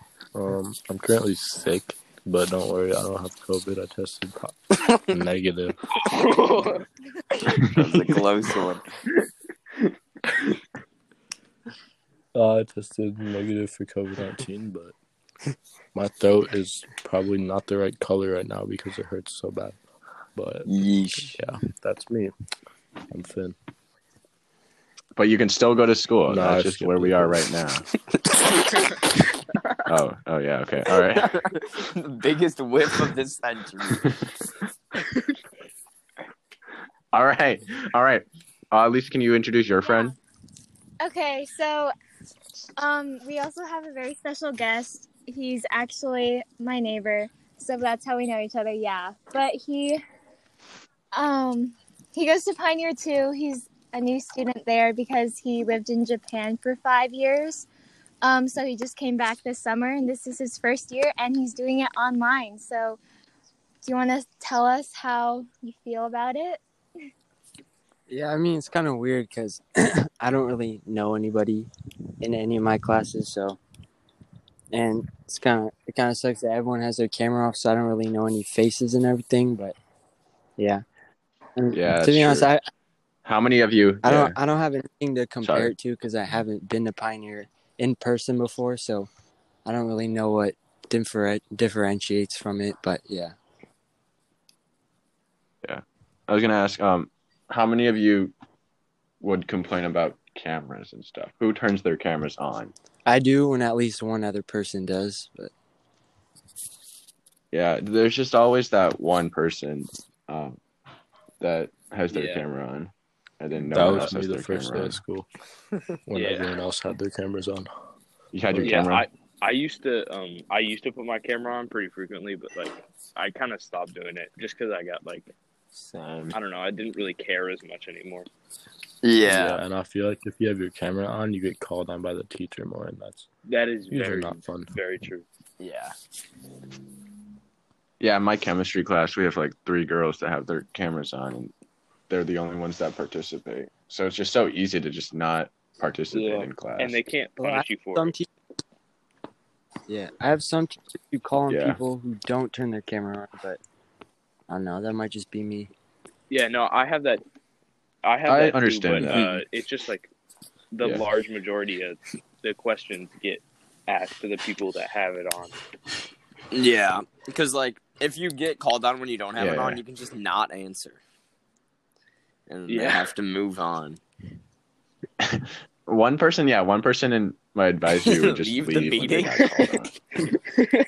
Um, I'm currently sick, but don't worry, I don't have COVID. I tested po- negative. That's a close one. Uh, I tested negative for COVID nineteen, but my throat is probably not the right color right now because it hurts so bad. But Yeesh. yeah, that's me. I'm Finn. But you can still go to school. No, I That's just where we are right now. oh, oh yeah. Okay. All right. the biggest whiff of this century. All right. All right. Uh, Lisa, can you introduce your friend? Okay, so um, we also have a very special guest. He's actually my neighbor, so that's how we know each other. Yeah, but he um he goes to Pioneer too. He's a new student there because he lived in Japan for five years. Um, so he just came back this summer, and this is his first year, and he's doing it online. So, do you want to tell us how you feel about it? Yeah, I mean it's kind of weird because I don't really know anybody in any of my classes, so and it's kind of it kind of sucks that everyone has their camera off, so I don't really know any faces and everything. But yeah, And Yeah, to be that's honest. I How many of you? I don't yeah. I don't have anything to compare Sorry. it to because I haven't been to Pioneer in person before, so I don't really know what differ- differentiates from it. But yeah, yeah, I was gonna ask, um, how many of you would complain about cameras and stuff? Who turns their cameras on? I do when at least one other person does. But Yeah, there's just always that one person um, that has their Yeah. camera on, and then no that one was else me has the their first day camera of on. school when Yeah. everyone else had their cameras on. You had your yeah, camera. I, I used to um I used to put my camera on pretty frequently, but like I kind of stopped doing it just because I got like Same. I don't know I didn't really care as much anymore. Yeah. and I feel like if you have your camera on, you get called on by the teacher more, and that's That is very not fun. very true. Yeah. Yeah, in my chemistry class, we have like three girls that have their cameras on, and they're the only ones that participate. So it's just so easy to just not participate Yeah, in class. And they can't Well, you for some it. te- yeah, I have some teachers who call on Yeah. people who don't turn their camera on, but I don't know. That might just be me. Yeah, no, I have that. I have I that too, understand but, that. Uh, it's just like the Yeah. large majority of the questions get asked to the people that have it on. Yeah, because like if you get called on when you don't have Yeah, it on, yeah. you can just not answer, and they Yeah. have to move on. One person, yeah, one person in my advisory would just Leave leave, the meeting. got called on.